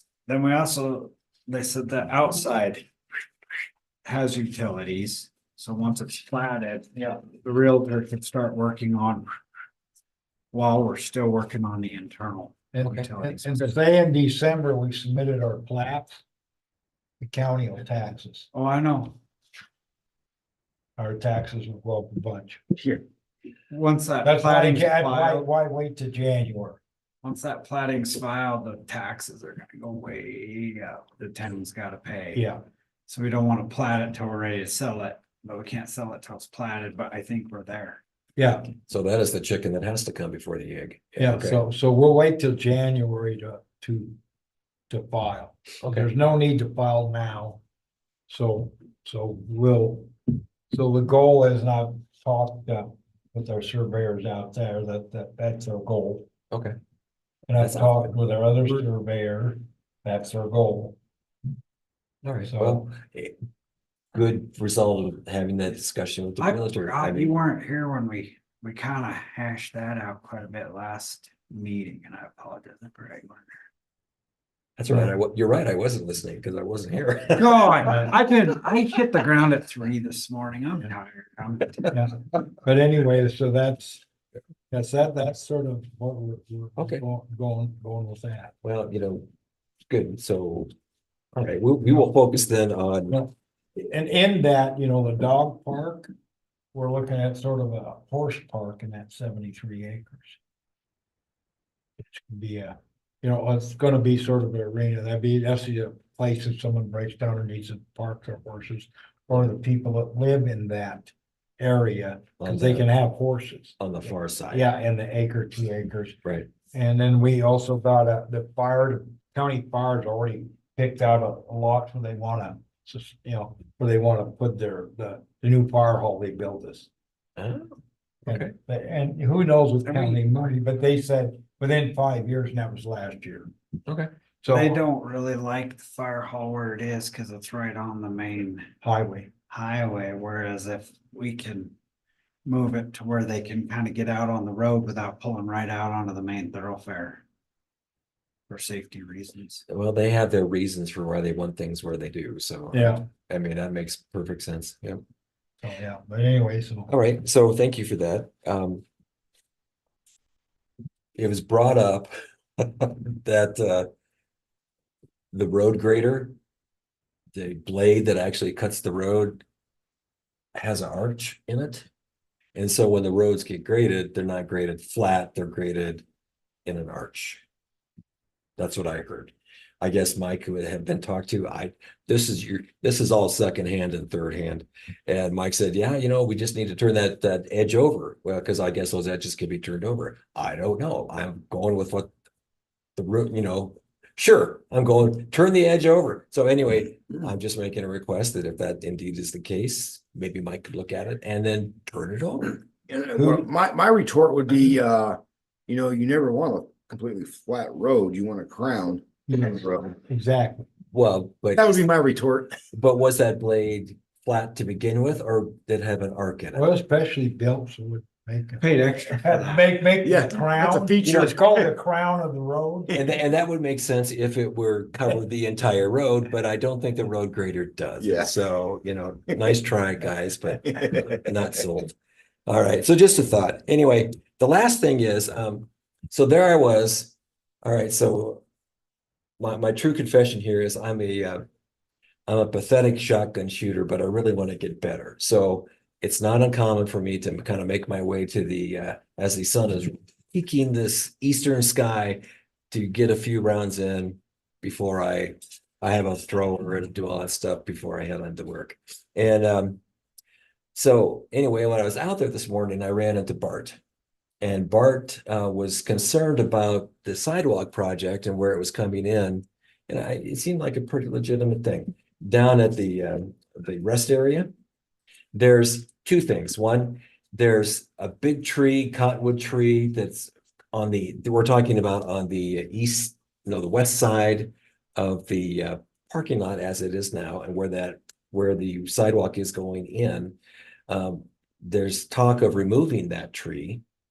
Then we also, they said the outside has utilities, so once it's platted. Yeah. The Realtor can start working on while we're still working on the internal. And, Okay. and, and to say in December, we submitted our plat. The county will tax us. Oh, I know. our taxes will go up a bunch. Here. Once that That's why, I plating's can't- why, filed, why wait to January? once that plating's filed, the taxes are gonna go way up. The tenant's gotta pay. Yeah, So we don't wanna plat it till we're ready to sell it, but we can't sell it till it's platted, but I think we're there. yeah, So that is the chicken that has to come before the egg. yeah, Okay. so, so we'll wait till January to, to, to file. Okay, There's no need to file now. So, so we'll, so the goal is, and I've talked uh, with our surveyors out there, that, that, that's our goal. okay. And I've That sounds good. talked with our other surveyor, that's our goal. All right, So- well, eh, good result of having that discussion with the I realtor. I forgot you mean, weren't here when we, we kind of hashed that out quite a bit last meeting and I apologize. for that. that's right. I, wa- you're right. I wasn't listening because I wasn't here. No, I, I've been, I hit the ground at three this morning. I'm tired. I'm, Yeah, but anyway, so that's, that's that, that's sort of what we're, we're Okay. go- going, going with that. Well, you know, good, so. All right, we, we will focus then on, And in that, you know, the dog park, we're looking at sort of a horse park in that seventy-three acres. It's gonna be a, you know, it's gonna be sort of an arena, that'd be, that's the place if someone breaks down and needs to park their horses. Or the people that live in that area, on cause they can the, have horses. on the far side. Yeah, and the acre, two acres. Right, And then we also got a, the fire, county fire's already picked out a a lot where they wanna, sus- you know, where they wanna put their, the, the new fire hall they built us. Ah, And- Okay. And who knows with And we- county money, but they said within five years, and that was last year. Okay. So. they don't really like the fire hall where it is because it's right on the main Highway, highway, whereas if we can move it to where they can kind of get out on the road without pulling right out onto the main thoroughfare for safety reasons. well, they have their reasons for why they want things where they do, so. yeah, I mean, that makes perfect sense, yeah. so, yeah, but anyway, so. All right, so thank you for that. Um. It was brought up that uh. The road grader. The blade that actually cuts the road. Has an arch in it. And so when the roads get graded, they're not graded flat, they're graded in an arch. That's what I heard. I guess Mike would have been talked to. I, this is your, this is all secondhand and third hand. And Mike said, yeah, you know, we just need to turn that, that edge over. Well, because I guess those edges can be turned over. I don't know. I'm going with what the root, you know, sure, I'm going, turn the edge over. So anyway, I'm just making a request that if that indeed is the case, maybe Mike could look at it and then turn it over. Yeah, well, my, my retort would be, uh, you know, you never want a completely flat road, you want a crown. Yes, road. Exactly, Well, but, That would be my retort. but was that blade flat to begin with or did it have an arc in well, it? especially built, so would make it. Paid extra for that. Make, make Yeah, the that's a crown, you know, feature. it's called the crown of the road. And, tha- and that would make sense if it were covered the entire road, but I don't think the road grader does. Yeah. So, you know, nice try, guys, but not sold. All right, so just a thought. Anyway, the last thing is, um, so there I was. All right, so my, my true confession here is I'm a, uh, I'm a pathetic shotgun shooter, but I really want to get better. So it's not uncommon for me to kind of make my way to the, uh, as the sun is peeking this eastern sky to get a few rounds in before I, I have a thrower and do all that stuff before I head on to work. And, um, so anyway, when I was out there this morning, I ran into Bart. And Bart uh, was concerned about the sidewalk project and where it was coming in. And I, it seemed like a pretty legitimate thing. Down at the, um, the rest area, there's two things. One, there's a big tree, cottonwood tree that's on the, that we're talking about on the east, no, the west side of the uh, parking lot as it is now and where that, where the sidewalk is going in. Um, there's talk of removing that tree.